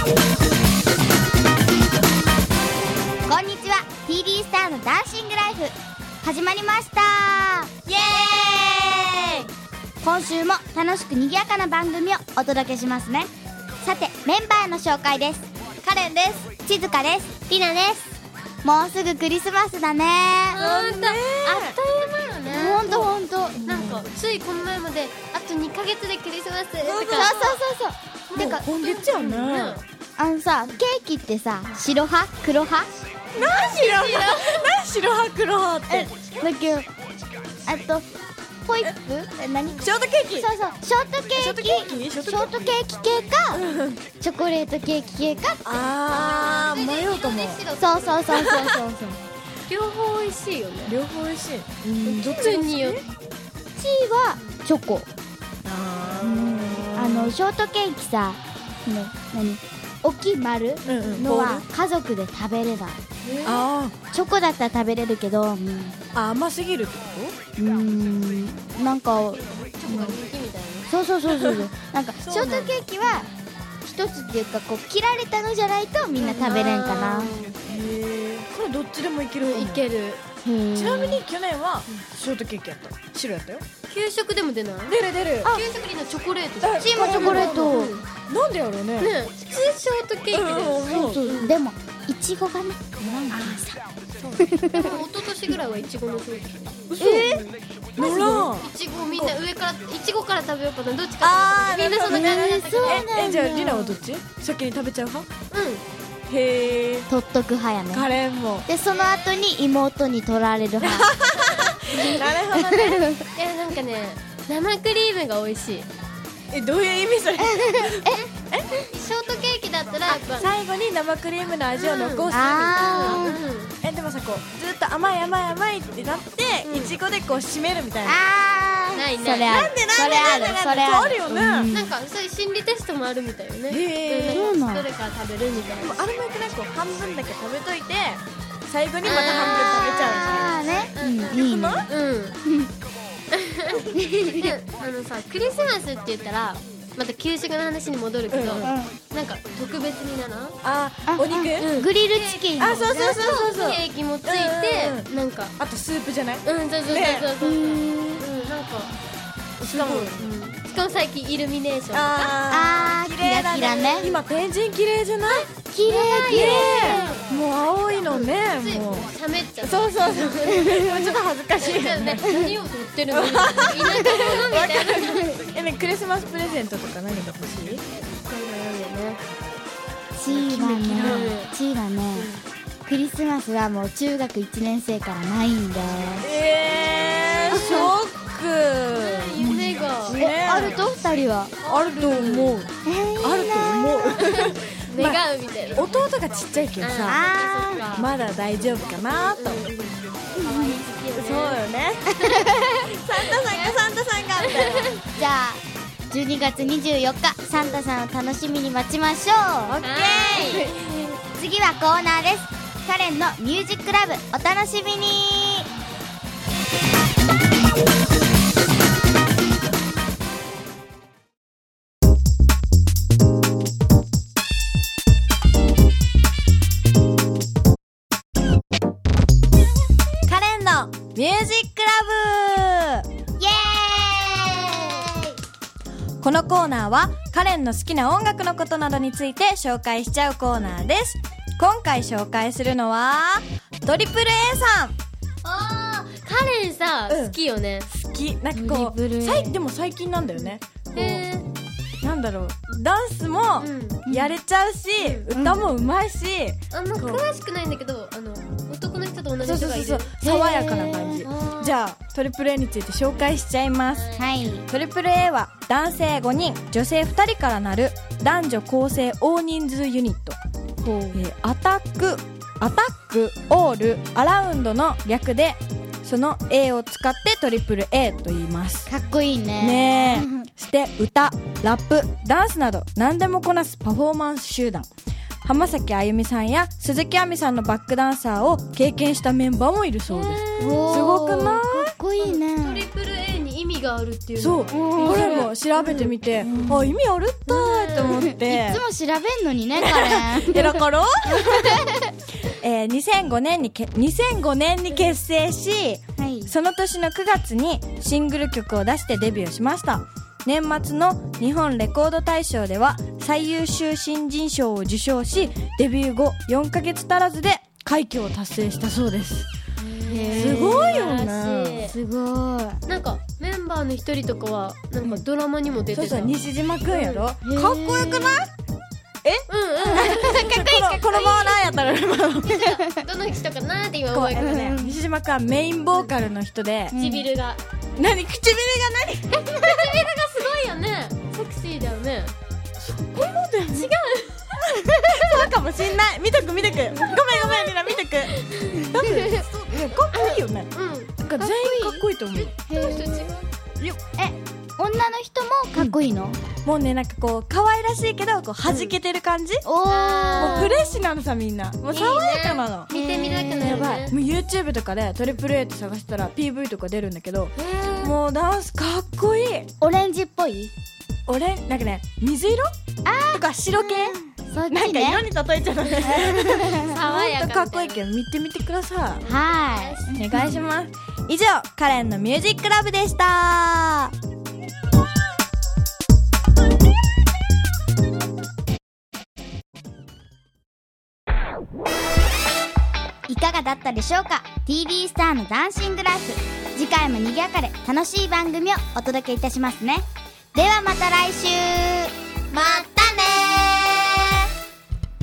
のダンシングライフ始まりましたイエーイ今週も楽しく賑やかな番組をお届けしますねさてメンバーの紹介ですカレンです静香ですりなですもうすぐクリスマスだねほんとあっという間よねほんとほんとなんかついこの前まであと2ヶ月でクリスマスとそかうそうそうそうてか今月やねうんあのさケーキってさ白派黒派何しろ何しろ白ロってだけどあとホイップえ何ショートケーキそうそうショートケーキショートケーキショートケーキ系かチョコレートケーキ系かあー迷うかもそうそうそうそうそうそう両方美味しいよね両方美味しいどっちによってチーはチョコああのショートケーキさね何大きい丸うんうんのボはール家族で食べれないーあチョコだったら食べれるけどうんー甘すぎるってこうんなんかチョコが人気みたいそうそうそうそうそうなんかシそョうなーんトだケーキは一つっていうかこう切られたのじゃないとみんな食べれんかなとへえこれどっちでもいけるな方いけるへーちなみに去年はショートケーキやった白やったよ給食でも出ない出る出る給食にのチョコレートじゃんあチームチョコレートなんでやろうねね普通ショートケーキだよねうんうんうんでもいちごがねでも一昨年ぐらいはイチゴのケーキ嘘乗らんイチゴみんな上からイチゴから食べようかなどっちあかーみんなそんな感じだったけどなるほどねそうなんだええじゃあリナはどっち先に食べちゃう派うへえ取っとく派やねカレーもでその後に妹に取られる派なるほどねんいやなんかね生クリームが美味しい えどういう意味それショートケーキだったらやっぱ最後に生クリームの味を残すみたいあーな、うえでもさこうずっと甘い甘い甘いってなって、いちごでこう締めるみたいなあーないないそれあるなんでそれあなんでるなんでそれあるそうあるよねんなんかそういう心理テストもあるみたいよねへーうんなんかどれから食べるみたいでもなあれもよくないこう半分だけ食べといて最後にまた半あーね分食べちゃううんみいたいいねな うんであのさクリスマスって言ったらまた給食の話に戻るけど、うんうんなんか特別にならんああーお肉あグリルチキンあそうそうそうそうそうケーキもついて、うんうんなんかあとスープじゃないうんそうそうそうそうそう、うんうんなんかしかもうんしかも最近イルミネーションとかあーあー綺キ麗ラだキラね今天神綺麗じゃない綺麗綺麗もう青いのねついもうしゃべっちゃったそうそうそうもうちょっと恥ずかしいよねね何を売っ てるの田舎者みたいな感じだよねえねクリスマスプレゼントとか何が欲しいチーはねうチーはねクリスマスはもう中学1年生からないんだよえー、ショック夢がねえあると2人はあると思うえーいいなある と思う願うみたいな弟がちっちゃいけどさああまだ大丈夫かなと可愛い好きよねそうよ ねサンタさんがサンタさんがみたいじゃあ12月24日サンタさんを楽しみに待ちましょうはーい次はコーナーですカレンのミュージックラブお楽しみにカレンのミュージックラブイエーこのコーナーはカレンの好きな音楽のことなどについて紹介しちゃうコーナーです今回紹介するのはトリプル A さんあーカレンさうん好きよね好きなんかこトリプルう A さいでも最近なんだよねこうへえなんだろうダンスもうんやれちゃうし、う歌もうまいし、あんま詳しくないんだけどあの男の人と同じそうそ人うがそいうるそう爽やかな感じあーじゃあトリプル A について紹介しちゃいますイはいトリプル a は男性5人女性2人からなる男女構成大人数ユニット、ほうえーアタックアタックオールアラウンドの略でその A を使ってトリプル a と言いますかっこいいねねえして歌ラップダンスなど何でもこなすパフォーマンス集団浜崎あゆみさんや鈴木亜美さんのバックダンサーを経験したメンバーもいるそうです すごくなかいっこいいトリねプル A に意味があるっていうのそうがこれも調べてみて、あ意味あるったーと思っいてつも調べんのにねカレンえだから えー2005年にけ2005年に結成しはいその年の9月にシングル曲を出してデビューしました年末の日本レコード大賞では最優秀新人賞を受賞しデビュー後4ヶ月足らずで快挙を達成したそうですすごいよねすごいなんかメンバーの一人とかはなんかドラマにも出てそたうそう西島くんやろかっへ ーこよくないえうんうんこのこのままなんやったらどの人かなーって今こ思ういえっかとけね西島くんはメインボーカルの人で唇が何唇が唇がすごいよねセクシーだよね何違う そうかもしんない見とく見とくごめんごめんみんな見とく多分そうかっこいいよねうんなんか全員かっこいいと思うこの人違うえ女の人もかっこいいの、もうねなんかこう可愛らしいけどこう弾けてる感じ、おもうーフレッシュなのさみんなもう爽やかなの見てみたくなやるばいねもう YouTube とかでトリプル a って探したら PV とか出るんだけどえーもうダンスかっこいいオレンジっぽい俺なんかね水色とか白系そっなんちか色ねに例えちゃったね爽やほかんとかっこいいけど見てみてくださいはお願いします以上カレンのミュージックラブでしたいいかがだったでしょうか TV スターのダンシングライフ次回もにぎやかで楽しい番組をお届けいたしますねではまた来週またね